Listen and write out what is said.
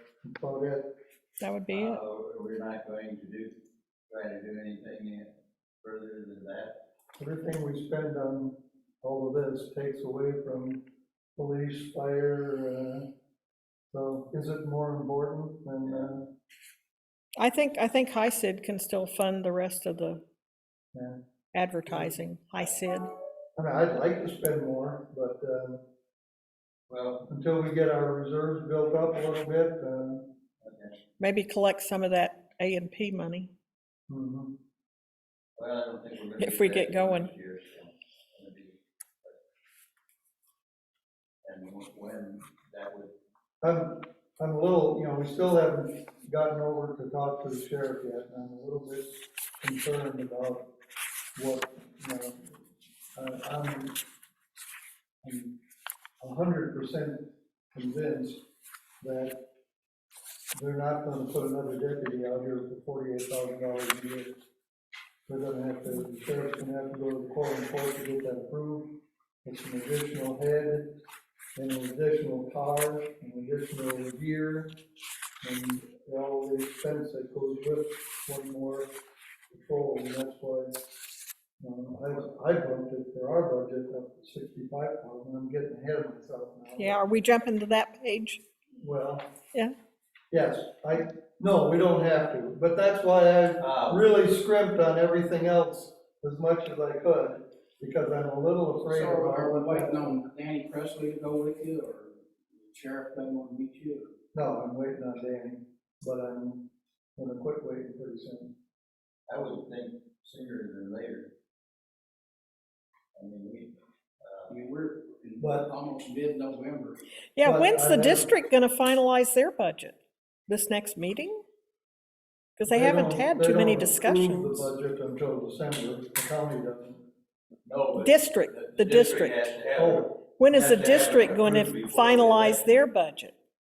about it. That would be Um, it. Uh, We're not going to do, try to do anything further than that. Everything we spend on all of this takes away from police, fire, uh, so is it more important than, uh, I think, I think High Sid can still fund the rest of the Yeah. advertising, High Sid. I mean, I'd like to spend more, but, uh, Well, until we get our reserves built up a little bit, uh, okay. Maybe collect some of that A and P money. mhm. well, I don't think we're gonna. If do we that get going. this year, so it's gonna be- And wh- when that would, I'm, I'm a little, you know, we still haven't gotten over to talk to the sheriff yet, and I'm a little bit concerned about what, you know, I- I'm, I'm a hundred percent convinced that they're not gonna put another deputy out here for forty-eight thousand dollars a year. They're gonna have to, the sheriff's gonna have to go to the court and court to get that approved. It's an additional head and an additional car, an additional gear, and all the expense that goes with one more patrol, and that's why, um, I, I bumped it for our budget up to sixty-five thousand, I'm getting ahead of myself now. Yeah, are we jumping to that page? Well. Yeah. Yes, I, no, we don't have to, but that's why I uh, really scrimped on everything else as much as I could, because I'm a little So afraid of are our. we waiting on Danny Presley to go with you, or the sheriff doesn't want to meet you? No, I'm waiting on Danny, but I'm gonna quit waiting pretty soon. I would think sooner than later. I mean, we, uh, I mean, we're in But- almost mid-November. Yeah, But when's I the know- district gonna finalize their budget? This next meeting? Because they haven't don't- had they too many don't approve discussions. The budget until December, the county doesn't. no, but. District, the has district. to have- Oh, When is has the to have it district going to approved before they- finalize their budget?